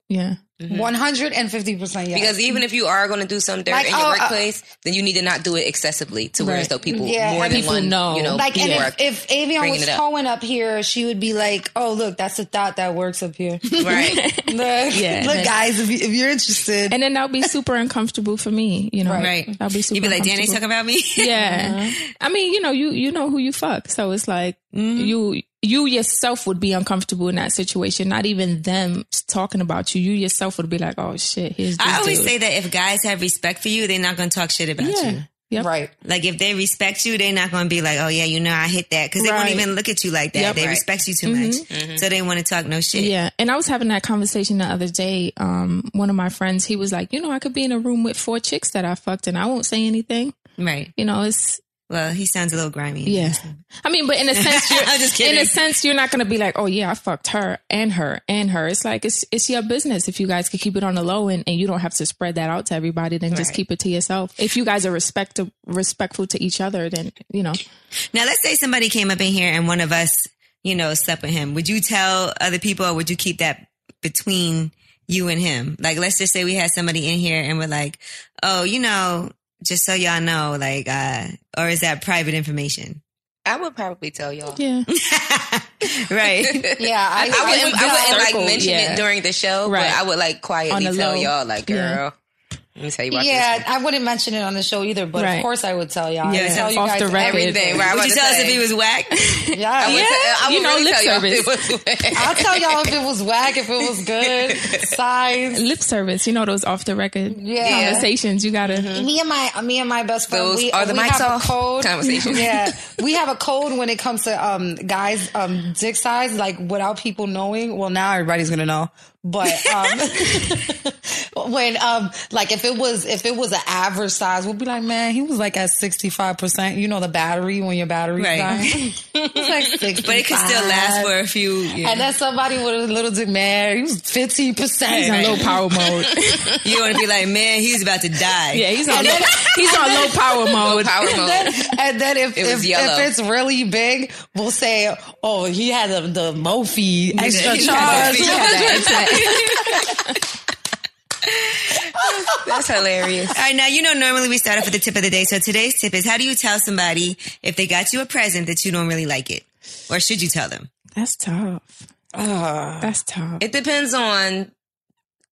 Yeah. 150% yes. Mm-hmm. Because even if you are going to do some dirt Like, in your oh, uh, workplace, then you need to not do it excessively to where as Right. though people Yeah, more and than people one know. you know like, and people if, are- if Avion bringing was it up. towing up here, she would be like, oh, look, that's a thought that works up here. right. Look, Yeah. look, guys, if, you, if you're interested, And then that'll be super uncomfortable for me, you know. Right. That'll be super You'd be like, damn, they uncomfortable. talk about me. Yeah. Uh-huh. I mean, you know, you you know who you fuck. So it's like Mm-hmm. you you yourself would be uncomfortable in that situation. Not even them talking about you. You yourself would be like, oh shit, here's this I always dude. say that if guys have respect for you, they're not going to talk shit about you. yeah. Yep. right? Like if they respect you, they're not going to be like, oh yeah, you know, I hit that because they won't Right. even look at you like that. Yep. they Right. Mm-hmm. respect you too much, so they want to talk no shit. Yeah. And I was having that conversation the other day. Um, one of my friends, he was like, you know, I could be in a room with four chicks that I fucked and I won't say anything. Right. You know, it's Well, he sounds a little grimy. yeah. I mean, but in a sense, you're, I'm just kidding. in a sense, you're not going to be like, oh yeah, I fucked her and her and her. It's like it's it's your business. If you guys could keep it on the low end and you don't have to spread that out to everybody, then just Right. keep it to yourself. If you guys are respect respectful to each other, then you know, Now let's say somebody came up in here and one of us, you know, slept with him. Would you tell other people, or would you keep that between you and him? Like, let's just say we had somebody in here and we're like, oh, you know, just so y'all know, like, uh, or is that private information? I would probably tell y'all. yeah, right. Yeah, I, I wouldn't, I would wouldn't circle, like mention yeah. it during the show, Right. but I would like On quietly the tell low. y'all, like, girl, Yeah. let me tell you about yeah, this. I wouldn't mention it on the show either, but Right. of course I would tell y'all. Yeah, I would tell you off guys the record. Everything, right? I Would was you about tell to us if say. he was whack? I would Yeah, Yeah, tell- I would you know, really lip tell y'all if it was- I'll tell y'all if it was whack, if it was good, size. lip service. You know those off the record Yeah. conversations. You gotta. Mm-hmm. Me and my me and my best friend, Those we, are the we mics have off a code. conversations. Yeah, we have a code when it comes to um guys um dick size, like without people knowing. Well, now everybody's gonna know, but um when um like if it was if it was an average size, we'll be like, man, he was like at sixty five percent. You know the battery when your battery's Right. dying. it's like sixty, But it could still last for a few. Yeah. And then somebody with a little dick, man, he was fifteen He's on percent. low power mode. You want to be like, man, he's about to die. yeah, he's on. Low, he's on low power mode. Power mode. and then if, was if, yellow. if it's really big, we'll say, oh, he had the, the Mophie extra he had charge. the Mophie. That's hilarious. All right, now you know normally we start off with the tip of the day. So today's tip is how do you tell somebody if they got you a present that you don't really like it? Or should you tell them? That's tough. That's tough. It depends on